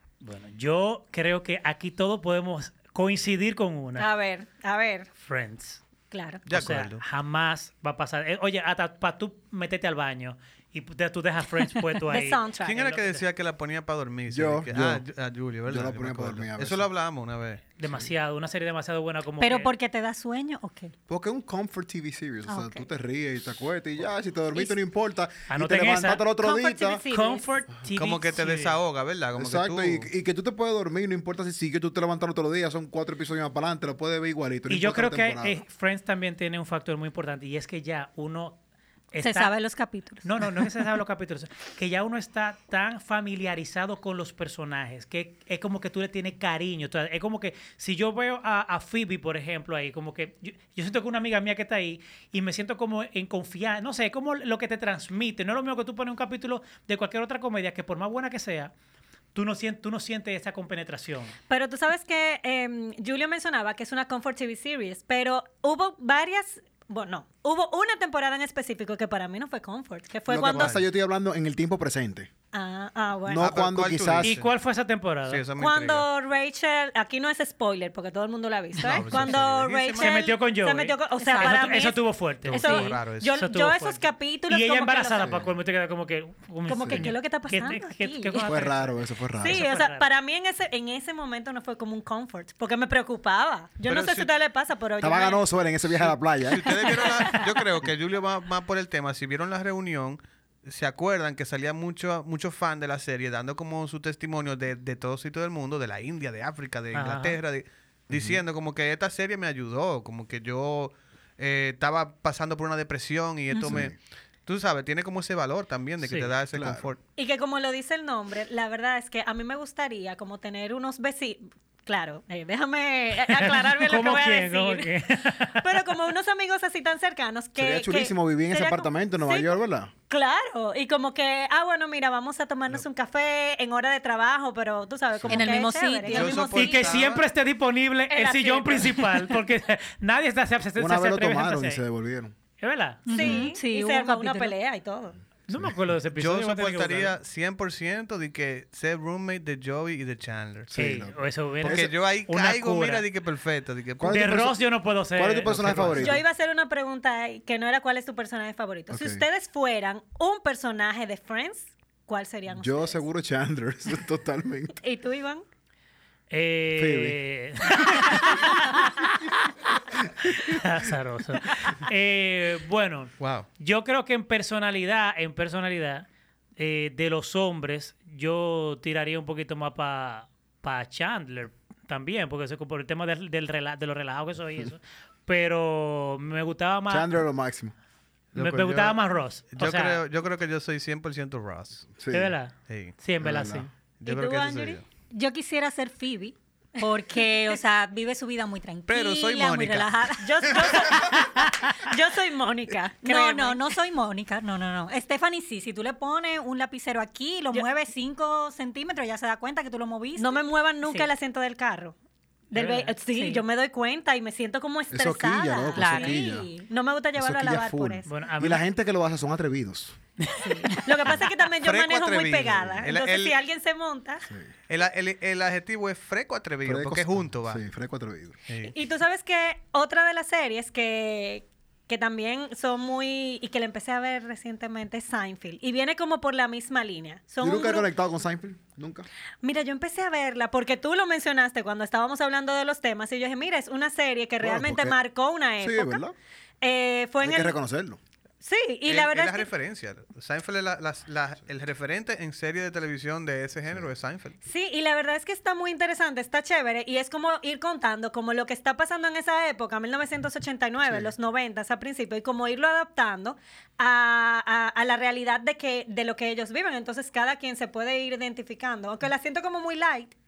Bueno, yo creo que aquí todos podemos coincidir con una. A ver, a ver, Friends. claro. De o sea, acuerdo. jamás va a pasar. Eh, oye, hasta para tú meterte al baño y te- tú dejas Friends puesto The ahí. soundtrack. ¿Quién era que decía que la ponía para dormir? Yo, Que- yo. Ah, Ju- ah, Julio, ¿verdad? Yo la me ponía pa' acuerdo. dormir a Eso veces. lo hablábamos una vez. Demasiado, una serie demasiado buena como ¿Pero que- porque te da sueño o qué? Porque es un comfort TV series. Ah, o sea, ok. tú te ríes y te acuestas y ya, si te Y- dormiste no importa. Y te Anoten esa. levantaste al otro Comfort TV día. series. Comfort TV Como que te series. desahoga, ¿verdad? Como Exacto, que y, tú... y que tú te puedes dormir, no importa si sigue, tú te levantas al otro día, son cuatro episodios más para adelante, lo puedes ver igualito. no Y yo importa creo la que eh, temporada. Friends también tiene un factor muy importante y es que ya uno Se sabe los capítulos. No, no, no es que se sabe los capítulos. Que ya uno está tan familiarizado con los personajes que es como que tú le tienes cariño. O sea, es como que si yo veo a, a Phoebe, por ejemplo, ahí, como que yo, yo siento que una amiga mía que está ahí y me siento como en confianza. No sé, es como lo que te transmite. No es lo mismo que tú pones un capítulo de cualquier otra comedia que por más buena que sea, tú no, sien- tú no sientes esa compenetración. Pero tú sabes que em, Julio mencionaba que es una Comfort TV Series, pero hubo varias, bueno, no, hubo una temporada en específico que para mí no fue Comfort, que fue Lo cuando... que pasa, yo estoy hablando en el tiempo presente. Ah, ah, bueno. no Ah, pero cuando ¿cuál tú quizás... ¿Y dices? cuál fue esa temporada? Sí, eso me intriga. Cuando Rachel, aquí no es spoiler porque todo el mundo la ha visto, ¿eh? No, eso Cuando sí. Rachel Se metió con Joey. se metió con- o sea, Eso para tu- mí eso es- tuvo fuerte. eso- Estuvo raro eso. yo, Eso yo estuvo esos fuerte. capítulo capítulos Y ella como que los- embarazada, pues. para colmo, y te queda como que... Como que, coño, ¿qué es lo que está ¿qué- pasando qué- aquí? qué cosa Fue te- raro, eh. eso fue raro. Sí, Eso fue o sea, raro. para mí en ese, en ese momento no fue como un comfort, porque me preocupaba. Yo Pero no sé si si- a usted le pasa, pero yo Estaba me- ganoso era en ese viaje a la playa. Si ¿eh? ustedes vieron la- yo creo que Julio va más por el tema. Si vieron la reunión, se acuerdan que salía mucho, mucho fan de la serie dando como su testimonio de, de todo sitio del mundo, de la India, de África, de Ajá. Inglaterra, de- diciendo como que esta serie me ayudó, como que yo eh, estaba pasando por una depresión y esto me... Tú sabes, tiene como ese valor también de que Sí, te da ese claro. confort. Y que como lo dice el nombre, la verdad es que a mí me gustaría como tener unos vecinos. Claro, eh, déjame a- aclarar bien lo que ¿Cómo voy a quién? ¿Cómo decir. quién? Pero como unos amigos así tan cercanos que... Sería que- chulísimo vivir en ese sería como- apartamento en Nueva sí, York, ¿verdad? Claro, y como que, ah, bueno, mira, vamos a tomarnos un café en hora de trabajo, pero tú sabes, como En el que es mismo chévere, en sitio. el Yo mismo soporto- Y que sitio. Estaba- siempre esté disponible el, El sillón asiento. principal, porque nadie está, se, se, se Una vez lo atreve a tomaron y sentarse se ahí. devolvieron. ¿Es verdad? Sí, Ujú. Sí, y hubo se un armó una capítulo. pelea y todo. No me acuerdo de ese episodio. Yo voy a tener que soportaría buscarlo. 100% de que ser roommate de Joey y de Chandler. Sí, Sí, loco. o eso hubiera- Porque yo ahí una caigo, cura. mira, de que perfecto. De que, ¿Cuál de es tu perso- Ross yo no puedo ser. cuál es tu lo personaje que Ross. favorito? Yo iba a hacer una pregunta ahí, que no era cuál es tu personaje favorito. Ok. Si ustedes fueran un personaje de Friends, ¿cuál serían Yo ustedes? seguro Chandler, eso es totalmente. ¿Y tú, Iván? Eh... Azaroso. Eh, bueno, Wow. yo creo que en personalidad, en personalidad eh, de los hombres, yo tiraría un poquito más para Chandler también, porque eso, por el tema del, del rela- de lo relajado que soy y eso. Pero me gustaba más. Chandler lo máximo. me, Loco, me yo- gustaba más Ross. O Yo, sea, creo, yo creo que yo soy 100% Ross. Sí. ¿De verdad? Sí. Sí, en Es verdad, sí. verdad. Yo ¿Y tú, creo que eso soy Angeline? yo. Yo quisiera ser Phoebe porque, o sea, vive su vida muy tranquila, Pero soy muy Mónica. relajada. Yo, yo soy, yo soy Mónica. No, créeme. no, no soy Mónica, no, no, no. Stephanie sí, si tú le pones un lapicero aquí, lo Yo- mueves 5 centímetros, ya se da cuenta que tú lo moviste. No me muevan nunca Sí. el asiento del carro. Del ¿De Eh, ve- verdad? sí, Sí. yo me doy cuenta y me siento como Eso quilla, estresada. loco, eso Claro. quilla. No me gusta llevarlo a quilla lavar por full. eso. Bueno, a mí Y la gente que lo hace son atrevidos. Lo que pasa es que también yo Freco manejo muy atrevido. pegada. El- Entonces, el- si alguien se monta. El, el, el adjetivo es freco atrevido, Freco- porque es junto, va. Sí, freco atrevido. Sí. Y tú sabes que otra de las series que, que también son muy. y que la empecé a ver recientemente es Seinfeld. Y viene como por la misma línea. Son ¿Y un nunca he grupo- conectado con Seinfeld? Nunca. Mira, yo empecé a verla porque tú lo mencionaste cuando estábamos hablando de los temas. Y yo dije, mira, es una serie que Claro, realmente porque- marcó una Sí, época. ¿verdad? Eh, Ah, fue Hay en que el. reconocerlo. Sí, y Él- la verdad él es que... referencia. Seinfeld es la- la- la- el referente en serie de televisión de ese género es Seinfeld. Sí, y la verdad es que está muy interesante, está chévere, y es como ir contando como lo que está pasando en esa época, 1989, los 90 a principio, y como irlo adaptando a, a- a la realidad de, que, de lo que ellos viven. Entonces cada quien se puede ir identificando, aunque la siento como muy light.